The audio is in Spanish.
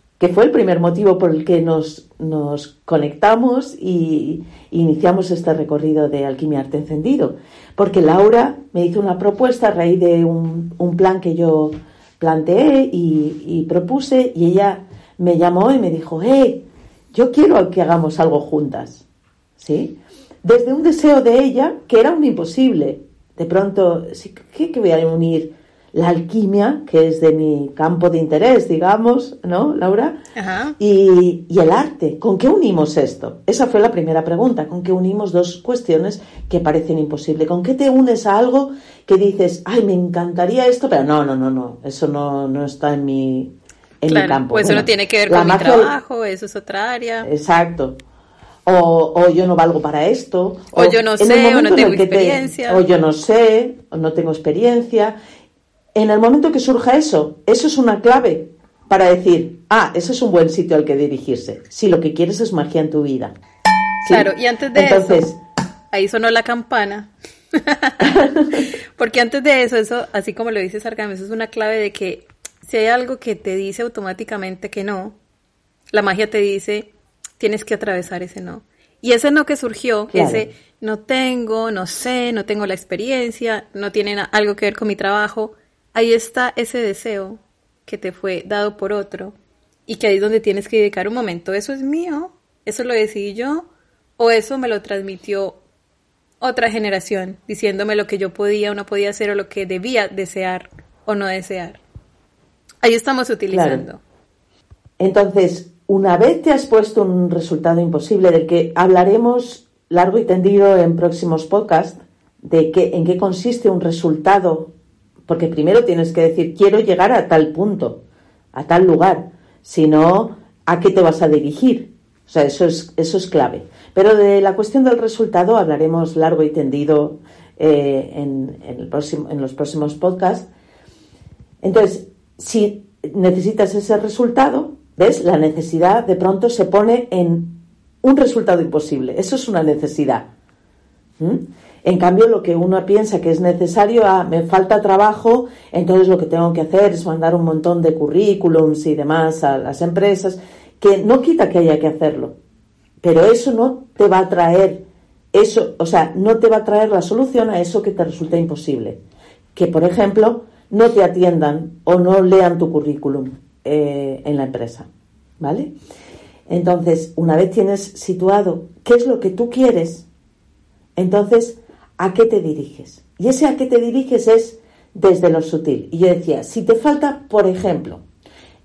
Que fue el primer motivo por el que nos, nos conectamos y iniciamos este recorrido de Alquimia Arte Encendido. Porque Laura me hizo una propuesta a raíz de un, un plan que yo planteé y, propuse y ella me llamó y me dijo, hey, yo quiero que hagamos algo juntas. ¿Sí? Desde un deseo de ella que era un imposible. De pronto, ¿qué, qué voy a unir? La alquimia, que es de mi campo de interés, digamos, ¿no, Laura? Y, y, el arte. ¿Con qué unimos esto? Esa fue la primera pregunta. ¿Con qué unimos dos cuestiones que parecen imposibles? ¿Con qué te unes a algo que dices, ay, me encantaría esto, pero no, no, no, no, eso no, no está en mi, en mi campo? Pues eso no tiene que ver con mi trabajo, eso es otra área. Exacto. O, o, yo no valgo para esto. O, yo no sé, o no tengo experiencia. o yo no sé, o no tengo experiencia en el momento que surja eso, eso es una clave para decir, ah, ese es un buen sitio al que dirigirse, si lo que quieres es magia en tu vida. Claro, y antes de eso, ahí sonó la campana. Porque antes de eso, eso, así como lo dice Sargam, eso es una clave de que si hay algo que te dice automáticamente que no, la magia te dice, tienes que atravesar ese no. Y ese no que surgió, ese no tengo, no sé, no tengo la experiencia, no tiene algo que ver con mi trabajo, ahí está ese deseo que te fue dado por otro y que ahí es donde tienes que dedicar un momento. Eso es mío, eso lo decidí yo o eso me lo transmitió otra generación diciéndome lo que yo podía o no podía hacer o lo que debía desear o no desear. Ahí estamos utilizando. Entonces, una vez te has puesto un resultado imposible del que hablaremos largo y tendido en próximos podcasts, de qué, en qué consiste un resultado porque primero tienes que decir, quiero llegar a tal punto, a tal lugar. Si no, ¿a qué te vas a dirigir? O sea, eso es, eso es clave. Pero de la cuestión del resultado hablaremos largo y tendido eh, en, en los próximos podcasts. Entonces, si necesitas ese resultado, ¿ves? La necesidad de pronto se pone en un resultado imposible. Eso es una necesidad. ¿Mm? En cambio, lo que uno piensa que es necesario, ah, me falta trabajo, entonces lo que tengo que hacer es mandar un montón de currículums y demás a las empresas, que no quita que haya que hacerlo. Pero eso no te va a traer, eso, o sea, no te va a traer la solución a eso que te resulta imposible. Que, por ejemplo, no te atiendan o no lean tu currículum eh, en la empresa. ¿Vale? Entonces, una vez tienes situado qué es lo que tú quieres, entonces a qué te diriges. Y ese a qué te diriges es desde lo sutil. Y yo decía, si te falta, por ejemplo,